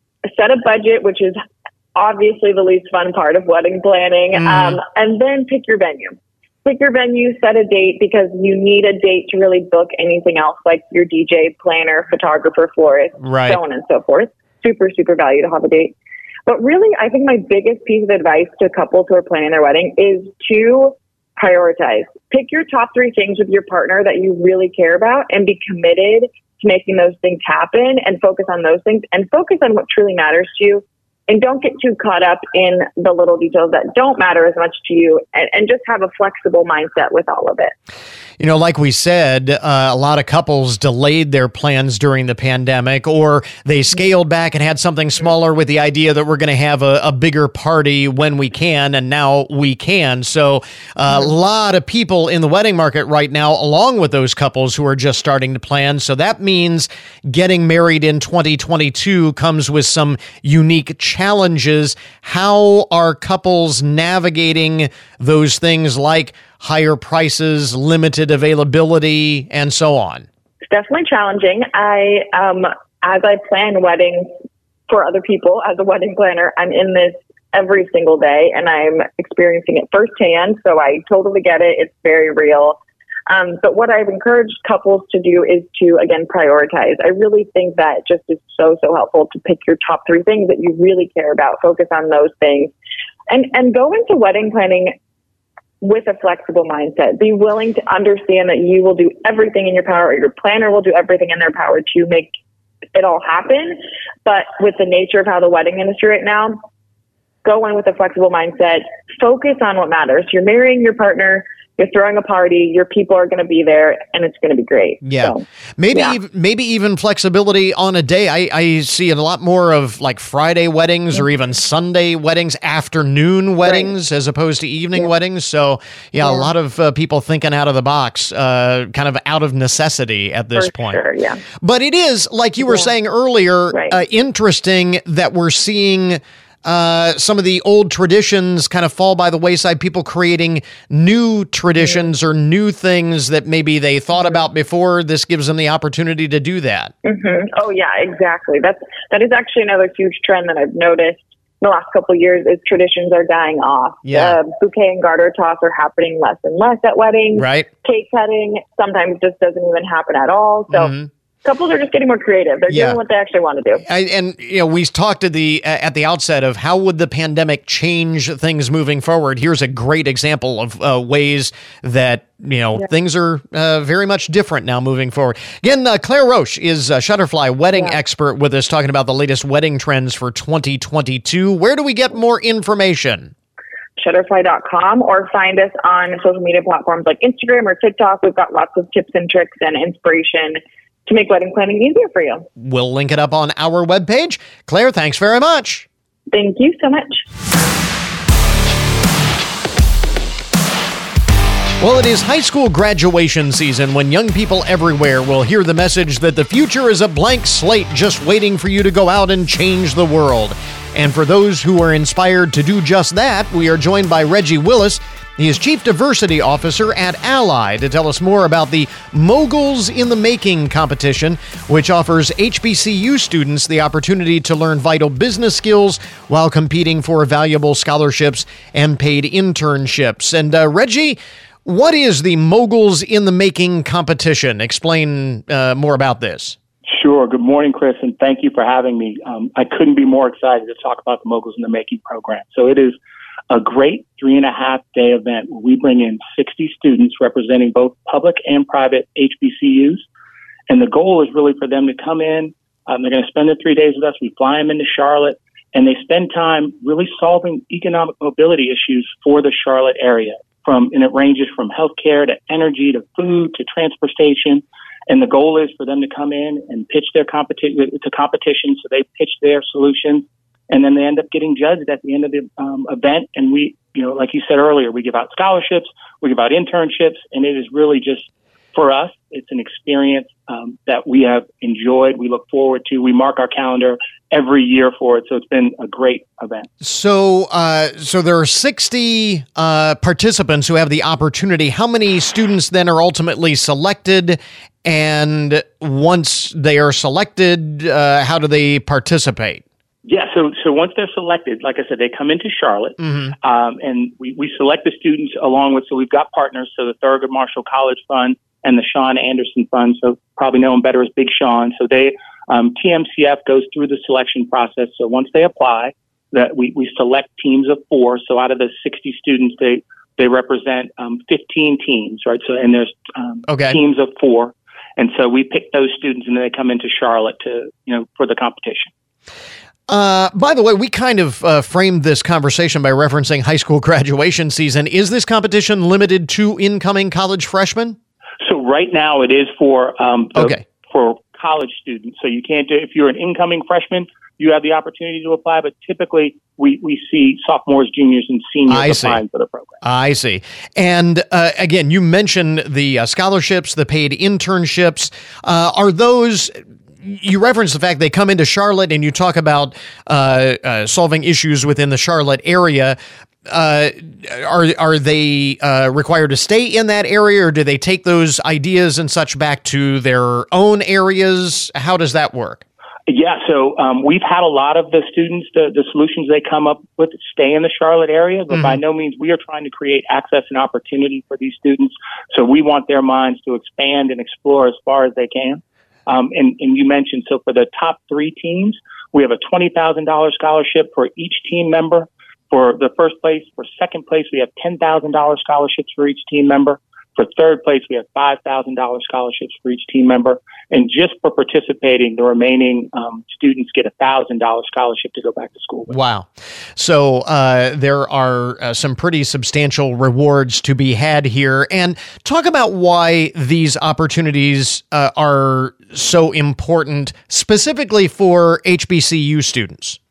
set a budget, which is obviously the least fun part of wedding planning, mm. um, and then pick your venue. Pick your venue, set a date because you need a date to really book anything else like your DJ, planner, photographer, florist, right. so on and so forth. Super, super value to have a date. But really, I think my biggest piece of advice to couples who are planning their wedding is to prioritize. Pick your top three things with your partner that you really care about and be committed to making those things happen and focus on those things and focus on what truly matters to you. And don't get too caught up in the little details that don't matter as much to you and, and just have a flexible mindset with all of it. You know, like we said, uh, a lot of couples delayed their plans during the pandemic, or they scaled back and had something smaller with the idea that we're going to have a, a, bigger party when we can, and now we can. So, uh, a lot of people in the wedding market right now, along with those couples who are just starting to plan. So, that means getting married in 2022 comes with some unique challenges. How are couples navigating those things like higher prices, limited availability, and so on? It's definitely challenging. I, um, as I plan weddings for other people as a wedding planner, I'm in this every single day and I'm experiencing it firsthand. So I totally get it. It's very real. Um, but what I've encouraged couples to do is to, again, prioritize. I really think that just is so, so helpful to pick your top three things that you really care about, focus on those things, and, and go into wedding planning with a flexible mindset. Be willing to understand that you will do everything in your power, or your planner will do everything in their power to make it all happen. But with the nature of how the wedding industry right now, go in with a flexible mindset. Focus on what matters. You're marrying your partner you're throwing a party, your people are going to be there, and it's going to be great. Yeah, so, maybe yeah. Even, maybe even flexibility on a day. I, I see a lot more of like Friday weddings or even Sunday weddings, afternoon weddings right. as opposed to evening yeah. weddings. So yeah, yeah, a lot of uh, people thinking out of the box, uh, kind of out of necessity at this For point. Sure, yeah. But it is like you were saying earlier, right. uh, interesting that we're seeing uh, some of the old traditions kind of fall by the wayside. People creating new traditions or new things that maybe they thought about before. This gives them the opportunity to do that. Mm-hmm. Oh yeah, exactly. That's that is actually another huge trend that I've noticed in the last couple of years is traditions are dying off. Yeah. Uh, bouquet and garter toss are happening less and less at weddings. Right. Cake cutting sometimes just doesn't even happen at all. So mm-hmm couples are just getting more creative. They're yeah. doing what they actually want to do. I, and you know, we talked at the at the outset of how would the pandemic change things moving forward. Here's a great example of uh, ways that you know yeah. things are uh, very much different now moving forward. Again, uh, Claire Roche is a Shutterfly wedding yeah. expert with us, talking about the latest wedding trends for 2022. Where do we get more information? Shutterfly.com or find us on social media platforms like Instagram or TikTok. We've got lots of tips and tricks and inspiration to make wedding planning easier for you. We'll link it up on our webpage. Claire, thanks very much. Thank you so much. Well, it is high school graduation season when young people everywhere will hear the message that the future is a blank slate just waiting for you to go out and change the world. And for those who are inspired to do just that, we are joined by Reggie Willis. He is Chief Diversity Officer at Ally to tell us more about the Moguls in the Making competition, which offers HBCU students the opportunity to learn vital business skills while competing for valuable scholarships and paid internships. And uh, Reggie, what is the Moguls in the Making competition? Explain uh, more about this. Sure. Good morning, Chris, and thank you for having me. Um, I couldn't be more excited to talk about the Moguls in the Making program. So it is a great three and a half day event where we bring in 60 students representing both public and private HBCUs. And the goal is really for them to come in. Um, they're going to spend the three days with us. We fly them into Charlotte and they spend time really solving economic mobility issues for the Charlotte area from, and it ranges from healthcare to energy to food to transportation. And the goal is for them to come in and pitch their competition to competition. So they pitch their solutions and then they end up getting judged at the end of the um, event. And we, you know, like you said earlier, we give out scholarships, we give out internships, and it is really just for us, it's an experience um, that we have enjoyed. We look forward to. We mark our calendar every year for it. So it's been a great event. So, uh, so there are 60 uh, participants who have the opportunity. How many students then are ultimately selected? And once they are selected, uh, how do they participate? Yeah, so so once they're selected, like I said, they come into Charlotte, mm-hmm. um, and we, we select the students along with. So we've got partners. So the Thurgood Marshall College Fund and the Sean Anderson Fund. So probably know them better as Big Sean. So they um, TMCF goes through the selection process. So once they apply, that we, we select teams of four. So out of the 60 students, they they represent um, 15 teams, right? So and there's um, okay. teams of four, and so we pick those students, and then they come into Charlotte to you know for the competition. Uh, by the way, we kind of uh, framed this conversation by referencing high school graduation season. Is this competition limited to incoming college freshmen? So right now it is for um, the, okay. for college students. So you can't do if you're an incoming freshman, you have the opportunity to apply. But typically, we, we see sophomores, juniors, and seniors I applying see. for the program. I see. And uh, again, you mentioned the uh, scholarships, the paid internships. Uh, are those you reference the fact they come into Charlotte and you talk about uh, uh, solving issues within the Charlotte area uh, are are they uh, required to stay in that area, or do they take those ideas and such back to their own areas? How does that work? Yeah, so um, we've had a lot of the students, the, the solutions they come up with stay in the Charlotte area, but mm-hmm. by no means we are trying to create access and opportunity for these students. So we want their minds to expand and explore as far as they can. Um, and, and you mentioned, so for the top three teams, we have a $20,000 scholarship for each team member. For the first place, for second place, we have $10,000 scholarships for each team member. For third place, we have $5,000 scholarships for each team member. And just for participating, the remaining um, students get a $1,000 scholarship to go back to school. With. Wow. So uh, there are uh, some pretty substantial rewards to be had here. And talk about why these opportunities uh, are so important, specifically for HBCU students.